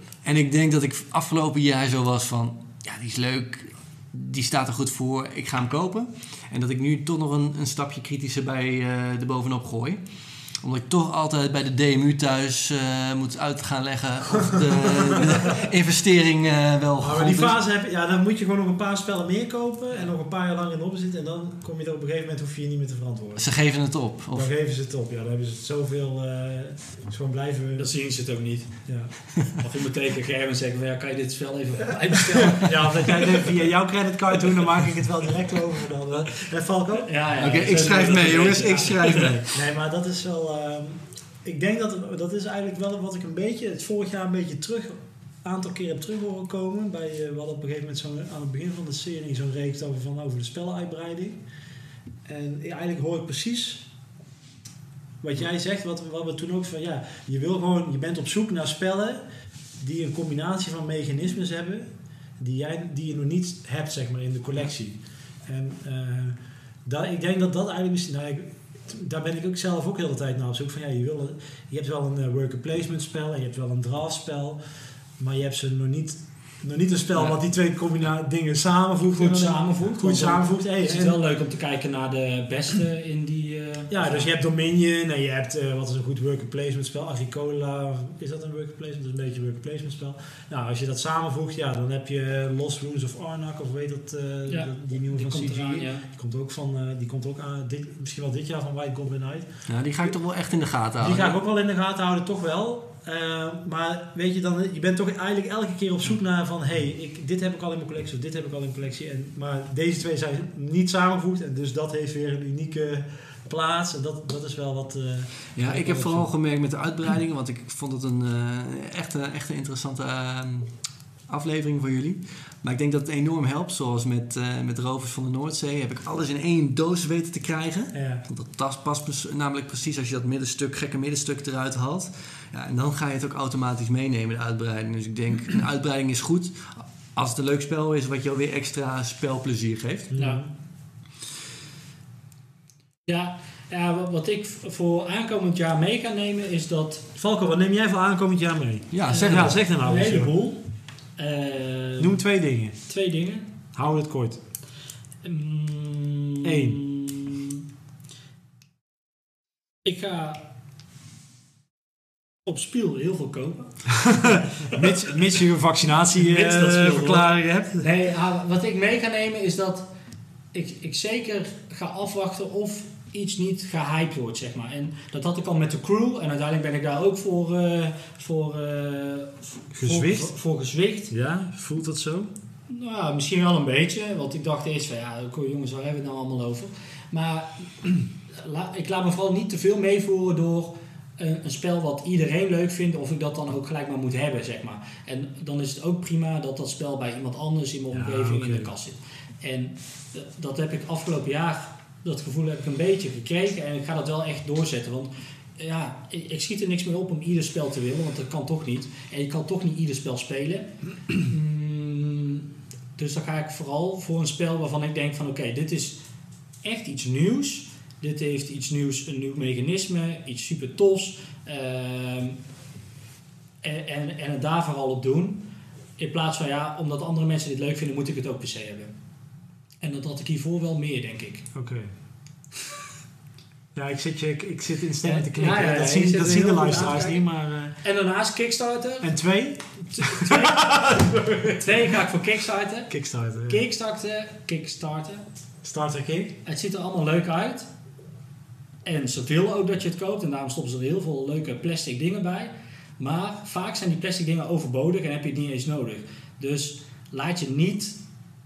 En ik denk dat ik afgelopen jaar zo was van, ja, die is leuk, die staat er goed voor, ik ga hem kopen. En dat ik nu toch nog een, een stapje kritischer bij eh er bovenop gooi. Omdat ik toch altijd bij de DMU thuis eh, moet uit gaan leggen of de, de investering eh, wel Maar goed die is. fase heb je, ja, dan moet je gewoon nog een paar spellen meer kopen en nog een paar jaar lang in opzitten en dan kom je er op een gegeven moment hoef je je niet meer te verantwoorden. Ze geven het op. Of, Dan geven ze het op, ja, dan hebben ze het zoveel, eh dus gewoon blijven. Dat zien ze het ook niet. ja. Of je moet tegen Gerben zeggen, van, ja, kan je dit spel even voor mij bestellen? ja, of dat jij het via jouw creditcard doet, dan maak ik het wel direct over. Dan, eh, hè, Falco? Ja, ja. Oké, ik schrijf mee jongens, ik schrijf mee. Nee, maar dat is wel. Ehm, ik denk dat dat is eigenlijk wel wat ik een beetje het vorig jaar een beetje terug aantal keer heb terug horen komen. Bij, eh, we hadden op een gegeven moment zo'n, aan het begin van de serie zo'n reeks over, van, over de spellenuitbreiding. En eigenlijk hoor ik precies wat jij zegt, wat, wat we toen ook van ja, je wil gewoon, je bent op zoek naar spellen die een combinatie van mechanismes hebben die, jij, die je nog niet hebt zeg maar in de collectie. En eh, daar, ik denk dat dat eigenlijk misschien, nou, daar ben ik ook zelf ook heel de tijd naar op zoek van ja, je, wil, je hebt wel een eh, worker placement spel en je hebt wel een draft spel, maar je hebt ze nog niet, nog niet een spel Ja. wat die twee dingen samenvoegt. Goed En- samenvoegt. Goed samenvoegt. Hey, is het en- wel leuk om te kijken naar de beste in die... ja, dus je hebt Dominion en je hebt, eh, wat is een goed worker placement spel, Agricola, is dat een worker placement? Dat is een beetje een worker placement spel. Nou, als je dat samenvoegt, ja, dan heb je Lost Ruins of Arnak, of weet dat, eh, Ja, dat- die nieuwe die van komt CG. eraan, ja. Die komt ook, van, eh, die komt ook aan, dit, misschien wel dit jaar van White Goblin uit. Ja, die ga ik toch wel echt in de gaten Die houden. ga ik ook wel in de gaten houden, toch wel. Maar weet je, dan, je bent toch eigenlijk elke keer op zoek naar van... hé, hey, ik- dit heb ik al in mijn collectie of dit heb ik al in mijn collectie. En, maar deze twee zijn niet samengevoegd. En dus dat heeft weer een unieke plaats. En dat, dat is wel wat... eh, Ja, ik heb vooral gemerkt met de uitbreidingen, want ik vond het een eh, echt, een- echt een interessante eh, aflevering voor jullie. Maar ik denk dat het enorm helpt, zoals met, met Rovers van de Noordzee heb ik alles in één doos weten te krijgen. ja. Want dat past namelijk precies als je dat middenstuk, gekke middenstuk eruit haalt. Ja, en dan ga je het ook automatisch meenemen, de uitbreiding. Dus ik denk, een uitbreiding is goed als het een leuk spel is wat je alweer extra spelplezier geeft. Ja. Ja, ja, wat- ik voor aankomend jaar mee ga nemen is dat Falco, wat neem jij voor aankomend jaar mee? Ja, zeg ja, maar. zeg dan nou een heleboel. Eh, Noem twee dingen. twee dingen. Hou het kort. Mm, Eén. Ik ga op Spiel heel veel kopen. Mits, mits je een Mits dat speelt, vaccinatieverklaring hebt. Nee, ah, wat ik mee ga nemen is dat ik, ik zeker ga afwachten of iets niet gehyped wordt, zeg maar. En dat had ik al met de crew. En uiteindelijk ben ik daar ook voor, eh voor, eh, Gezwicht? Voor, voor gezwicht. Ja, voelt dat zo? Nou, ja, misschien wel een beetje. Want ik dacht eerst van, ja, jongens, waar hebben we het nou allemaal over? Maar ik laat me vooral niet te veel meevoeren door een, een spel wat iedereen leuk vindt. Of ik dat dan ook gelijk maar moet hebben, zeg maar. En dan is het ook prima dat dat spel bij iemand anders in mijn Ja, omgeving in de kast zit. En d- dat heb ik afgelopen jaar, dat gevoel heb ik een beetje gekregen. En ik ga dat wel echt doorzetten. Want ja, ik, ik schiet er niks meer op om ieder spel te willen, want dat kan toch niet. En je kan toch niet ieder spel spelen. Mm, dus dan ga ik vooral voor een spel waarvan ik denk van oké, dit is echt iets nieuws. Dit heeft iets nieuws, een nieuw mechanisme, iets super tofs. Ehm, en, en, en het daar vooral op doen. In plaats van ja, omdat andere mensen dit leuk vinden, moet ik het ook per se hebben. En dat had ik hiervoor wel meer, denk ik. Oké. Ja, ik zit, je, ik, ik zit in stemming te Ja, knikken. ja, ja, dat zien, dat zien de luisteraars niet, maar... eh, En daarnaast Kickstarter. en twee? Twee, twee ga ik voor Kickstarter. Kickstarter. Kickstarter, Kickstarter. Starter kick. Het ziet er allemaal leuk uit. En ze willen ook dat je het koopt. En daarom stoppen ze er heel veel leuke plastic dingen bij. Maar vaak zijn die plastic dingen overbodig en heb je het niet eens nodig. Dus laat je niet...